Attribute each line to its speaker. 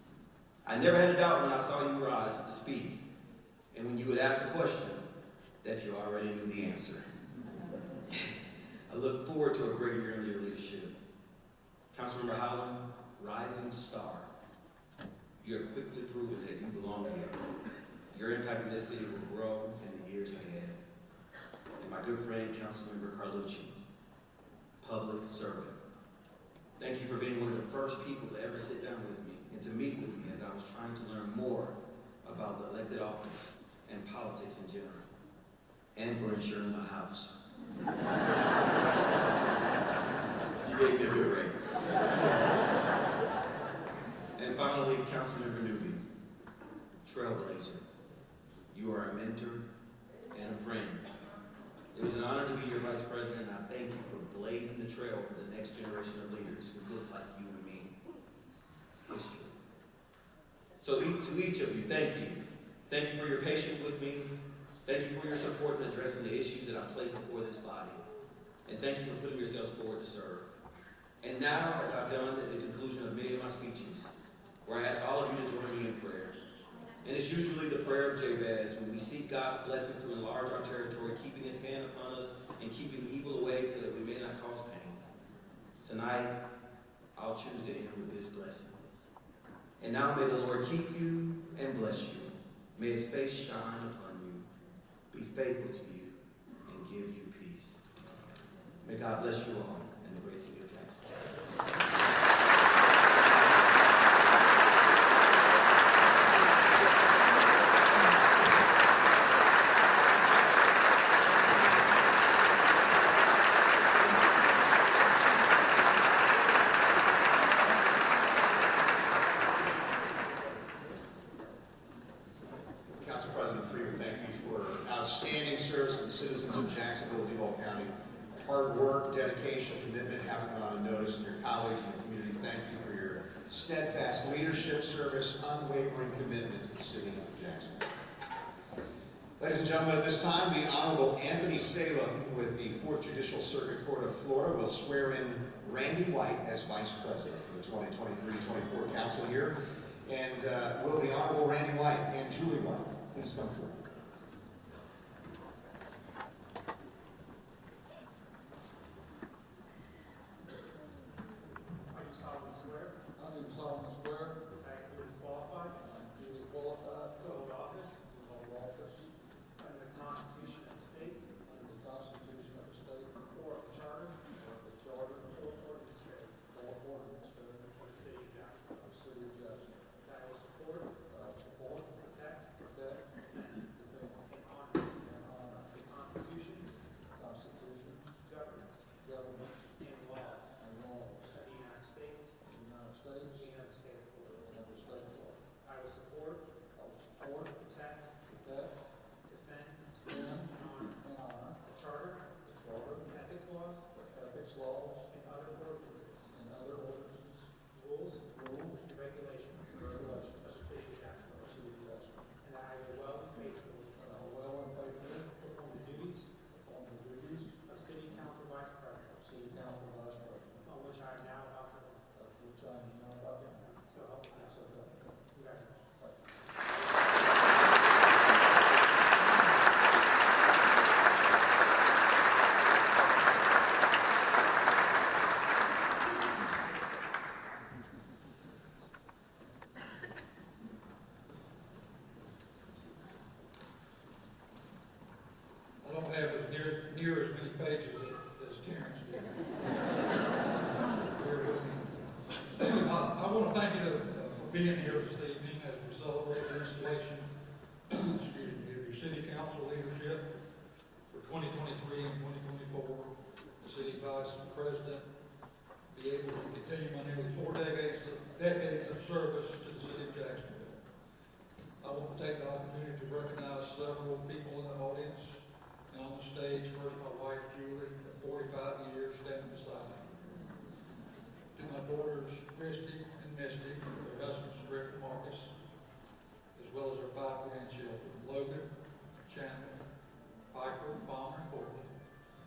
Speaker 1: I never had a doubt when I saw you rise to speak, and when you would ask a question, that you already knew the answer. I look forward to a great year under your leadership. Councilmember Howland, rising star, you have quickly proven that you belong here. Your impact in this city will grow in the years ahead and my good friend, Councilmember Carlucci, public servant. Thank you for being one of the first people to ever sit down with me and to meet with me as I was trying to learn more about the elected office and politics in general, and for insuring my house. You gave me a good raise. And finally, Councilmember Newby, trailblazer. You are a mentor and a friend. It was an honor to be your vice president, and I thank you for blazing the trail for the next generation of leaders who look like you and me. History. So e- to each of you, thank you. Thank you for your patience with me. Thank you for your support in addressing the issues that I place before this body. And thank you for putting yourselves forward to serve. And now, as I've done at the conclusion of many of my speeches, where I ask all of you to join me in prayer. And it's usually the prayer of Jabez when we seek God's blessing to enlarge our territory, keeping his hand upon us and keeping evil away so that we may not cause pain. Tonight, I'll choose to end with this blessing. And now may the Lord keep you and bless you. May his face shine upon you, be faithful to you, and give you peace. May God bless you all in the great city of Jackson.
Speaker 2: Council President Freeman, thank you for outstanding service to the citizens of Jacksonville, Duval County. Hard work, dedication, commitment, haven't gone unnoticed, and your colleagues in the community, thank you for your steadfast leadership, service, unwavering commitment to the city of Jacksonville. Ladies and gentlemen, at this time, the Honorable Anthony Salem with the Fourth Judicial Circuit Court of Florida will swear in Randy White as Vice President for the 2023-24 council year. And uh, will the Honorable Randy White and Julie White please come forward?
Speaker 3: I do solemnly swear
Speaker 4: I do solemnly swear
Speaker 3: that I am duly qualified
Speaker 4: I am duly qualified
Speaker 3: to hold office
Speaker 4: to hold office
Speaker 3: under the Constitution of the state
Speaker 4: under the Constitution of the state
Speaker 3: or the charter
Speaker 4: and the Charter
Speaker 3: or ordinance thereof
Speaker 4: or ordinance thereof
Speaker 3: of the city of Jacksonville.
Speaker 4: of the City of Jacksonville.
Speaker 3: That I will support,
Speaker 4: That I will support,
Speaker 3: protect,
Speaker 4: protect,
Speaker 3: defend, and
Speaker 4: defend,
Speaker 3: honor
Speaker 4: and honor
Speaker 3: the constitutions,
Speaker 4: the Constitution,
Speaker 3: governments,
Speaker 4: governments,
Speaker 3: and laws
Speaker 4: and laws
Speaker 3: of the United States
Speaker 4: of the United States
Speaker 3: and of the state of Florida.
Speaker 4: and of the state of Florida.
Speaker 3: I will support,
Speaker 4: I will support,
Speaker 3: protect,
Speaker 4: protect,
Speaker 3: defend,
Speaker 4: defend,
Speaker 3: and honor
Speaker 4: and honor
Speaker 3: the charter,
Speaker 4: the Charter,
Speaker 3: ethics laws,
Speaker 4: the ethics laws,
Speaker 3: and other ordinances,
Speaker 4: and other ordinances,
Speaker 3: rules,
Speaker 4: rules,
Speaker 3: and regulations
Speaker 4: and regulations
Speaker 3: of the city of
Speaker 4: of
Speaker 3: Jacksonville.
Speaker 4: the City of Jacksonville.
Speaker 3: And that I will well and faithfully
Speaker 4: And I will well and faithfully
Speaker 3: perform the duties
Speaker 4: perform the duties
Speaker 3: of City Council Vice President,
Speaker 4: of City Council Vice President,
Speaker 3: on which I am now about to enter.
Speaker 4: of which I am now about to enter.
Speaker 3: So help me God.
Speaker 4: So help me God.
Speaker 3: Congratulations.
Speaker 4: Thank you. I don't have as near, near as many pages as- as Terrence did. Bear with me. I, I want to thank you uh, for being here this evening as we celebrate the installation, excuse me, of your city council leadership for 2023 and 2024. The city vice president be able to continue my nearly four decades, decades of service to the city of Jacksonville. I want to take the opportunity to recognize several people in the audience and on the stage. First, my wife Julie, of forty-five years, standing beside me. To my daughters Christy and Misty, their husbands Rick and Marcus, as well as our five grandchildren, Logan, Chandler, Piper, Bomber, and Porter.